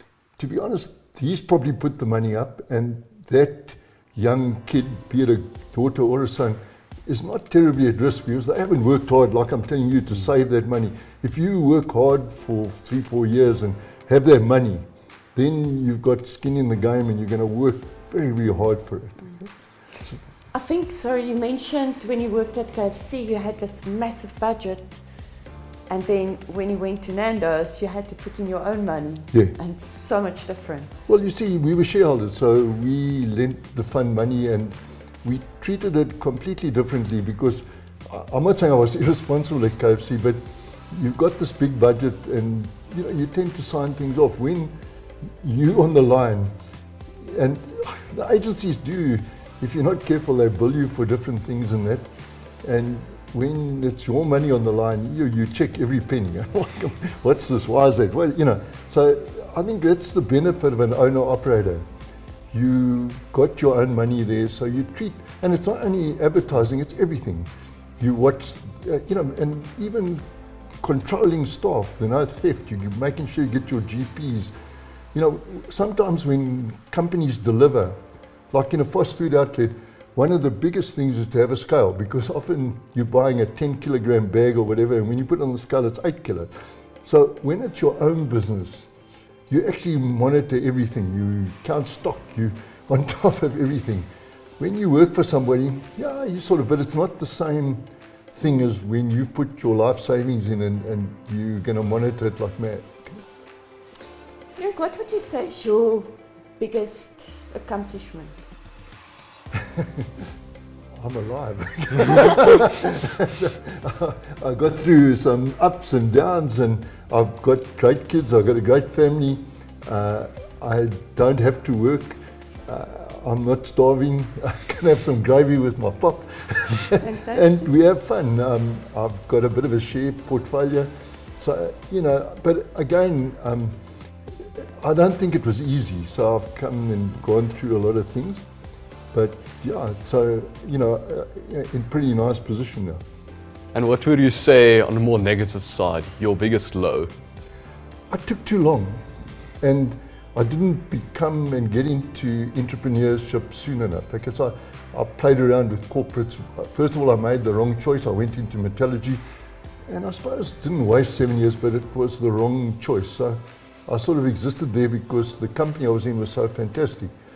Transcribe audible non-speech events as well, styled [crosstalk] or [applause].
to be honest, he's probably put the money up and that young kid, be it a daughter or a son, is not terribly at risk because they haven't worked hard, like I'm telling you, to mm. save that money. If you work hard for three, four years and have that money, then you've got skin in the game and you're going to work very, very hard for it. Mm-hmm. I think, sorry, you mentioned when you worked at KFC, you had this massive budget. And then when you went to Nando's, you had to put in your own money. Yeah. And so much different. Well, you see, we were shareholders, so we lent the fund money and we treated it completely differently because I- I'm not saying I was [laughs] irresponsible at KFC, but you've got this big budget and you know you tend to sign things off when you on the line, and the agencies do. If you're not careful, they bill you for different things and that, and when it's your money on the line, you, you check every penny. [laughs] What's this? Why is that? Well, you know. So I think that's the benefit of an owner operator. You got your own money there, so you treat, and it's not only advertising; it's everything. You watch, uh, you know, and even controlling staff. You know, theft. You're making sure you get your GPs. You know, sometimes when companies deliver, like in a fast food outlet, one of the biggest things is to have a scale because often you're buying a 10 kilogram bag or whatever, and when you put it on the scale, it's 8 kilo. So when it's your own business, you actually monitor everything. You count stock. You [laughs] on top of everything. When you work for somebody, yeah, you sort of, but it's not the same thing as when you put your life savings in and, and you're going to monitor it like mad. Eric, what would you say is your biggest accomplishment? [laughs] I'm alive. [laughs] I got through some ups and downs, and I've got great kids. I've got a great family. Uh, I don't have to work. Uh, I'm not starving. [laughs] I can have some gravy with my pop, and we have fun. Um, I've got a bit of a share portfolio, so you know. But again, um, I don't think it was easy. So I've come and gone through a lot of things. But yeah, so you know, uh, in pretty nice position now. And what would you say on the more negative side, your biggest low? I took too long, and I didn't become and get into entrepreneurship soon enough because I, I played around with corporates. First of all, I made the wrong choice. I went into metallurgy, and I suppose didn't waste seven years, but it was the wrong choice. So I sort of existed there because the company I was in was so fantastic.